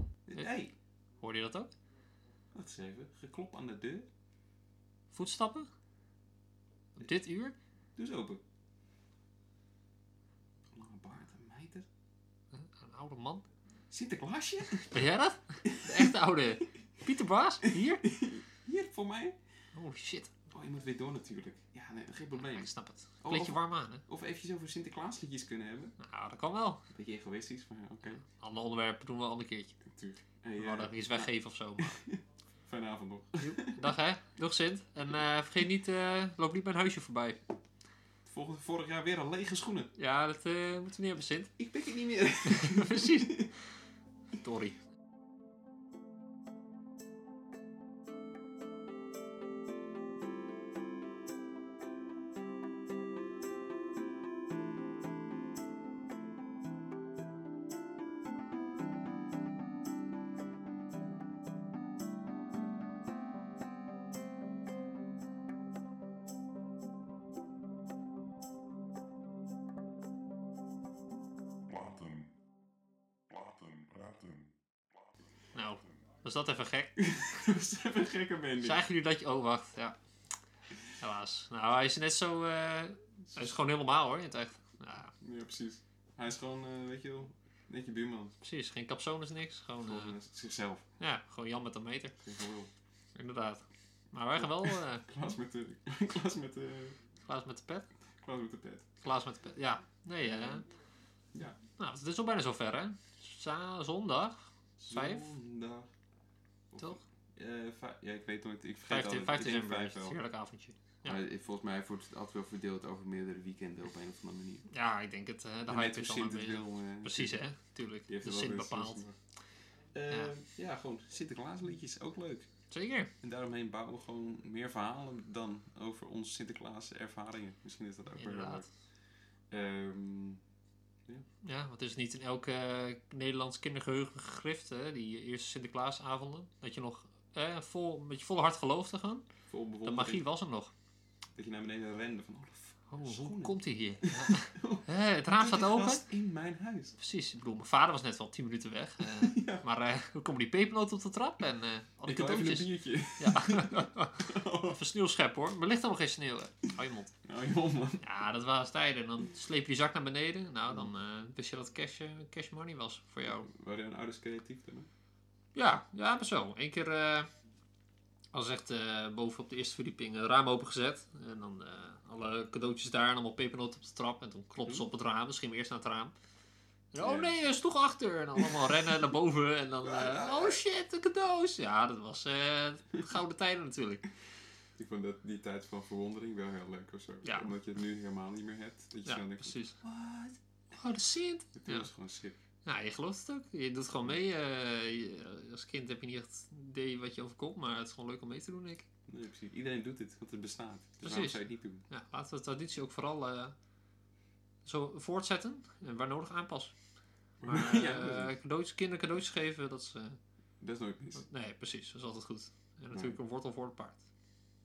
Hé, hey, Hoorde je dat ook? wacht eens even. Geklop aan de deur. Voetstappen? Op dit uur? Doe eens open. Lange baard, een mijter. Eh, Een oude man. Sinterklaasje? Ben jij dat? De echte oude Pieter Baas? Hier? Hier, voor mij. Holy shit. Oh, je moet weer door natuurlijk. Ja, nee, geen Ja, probleem. ik snap het. Oh, Kleed je of- warm aan, hè? Of eventjes over Sinterklaasliedjes kunnen hebben. Nou, dat kan wel. Een beetje egoïstisch, maar oké. Andere onderwerpen doen we een ander keertje. Natuurlijk. Hey, We eh, hadden iets weggeven of zo. Maar. fijne avond nog. Dag hè, dag Sint. En eh, vergeet niet, eh, loop niet mijn huisje voorbij. Volgend, vorig jaar weer al lege schoenen. Ja, dat eh, moeten we niet hebben, Sint. Ik pik het niet meer. Precies. Sorry. Platen. Platen. Platen. Nou, was dat even gek? Dat is even een gekke banding. Zagen jullie dat je... Oh, wacht. Ja. Helaas. Nou, hij is net zo... eh, Hij is gewoon helemaal hoor, in het echt. Ja, Ja, precies. Hij is gewoon, eh, weet je wel, net je buurman. precies. Geen capsones, niks. Gewoon, eh, Volgens mij is het zichzelf. ja, gewoon Jan met een meter. Ik wil wel. Inderdaad. Maar wij gaan wel... eh Klaas met de... Klaas met de... Klaas met de pet. Klaas met de pet. Klaas met de pet. Ja. Nee, eh. Ja. Nou, het is al bijna zover hè. Za- zondag. Vijf? Zondag. Of- Toch? Eh, vij- ja, ik weet nooit. Ik vergeet 15, altijd. 15 Het is december. vijf wel. Heerlijk avondje. Ja. Maar eh, volgens mij wordt het altijd wel verdeeld over meerdere weekenden op een of andere manier. Ja, ik denk het. eh, de En net hype hoe is dan Sint het aanwezig. wil, eh, Precies, die hè? Tuurlijk. heeft De wel zin weer zijn bepaalt. zin. Eh, Ja. ja, gewoon Sinterklaasliedjes, ook leuk. Zeker. En daaromheen bouwen we gewoon meer verhalen dan over onze Sinterklaas ervaringen. Misschien is dat ook wel leuk. Inderdaad. Ehm, Ja, want het is niet in elk eh, Nederlands kindergeheugen gegrift, hè? Die eerste Sinterklaasavonden. Dat je nog eh, vol, met je volle hart gelooft te gaan. vol De bewondering magie was er nog. dat je naar beneden rende van... Oh, f- Oh, hoe Schoenen. komt hij hier? Ja. Hè, het raam staat die open. gast in mijn huis. Precies. Ik bedoel, mijn vader was net wel 10 minuten weg. eh, Ja. Maar eh, hoe komen die pepernoten op de trap? En eh al die Ik wil even een cadeautjes. biertje. Ja. of een sneeuwschep hoor. Maar ligt er nog geen sneeuw? hè? Hou je mond. Nou, joh man. Ja, dat waren tijden. Dan sleep je je zak naar beneden. Nou, dan eh, wist je dat cash, eh, cash money was voor jou. Waren jouw ouders creatief dan? hè? Ja, ja, maar zo. Eén keer, eh als echt eh, boven op de eerste verdieping, het raam opengezet. En dan eh, alle cadeautjes daar en allemaal pepernoten op de trap. En toen klopte ze op het raam. Misschien eerst naar het raam. En, oh Ja. nee, er is toch achter. En dan allemaal rennen naar boven. En dan, eh, Ah. oh shit, de cadeaus. Ja, dat was eh, gouden tijden natuurlijk. Ik vond dat die tijd van verwondering wel heel leuk of zo. Ja. Omdat je het nu helemaal niet meer hebt. Dat je Ja, zo denkt, precies. wat? Oh, de Sint. Het Ja. was gewoon sick. Nou, je gelooft het ook. Je doet gewoon mee. eh, je- als kind heb je niet echt idee wat je overkomt, maar het is gewoon leuk om mee te doen, denk ik. Nee, precies. Iedereen doet dit, want het bestaat. Dus waarom Precies. zou je het niet doen? Ja, laten we de traditie ook vooral eh, zo voortzetten en waar nodig aanpassen. Maar Ja, eh, cadeautjes, kinderen cadeautjes geven, dat is... eh, dat is nooit mis. nee, precies. Dat is altijd goed. En natuurlijk een wortel voor het paard.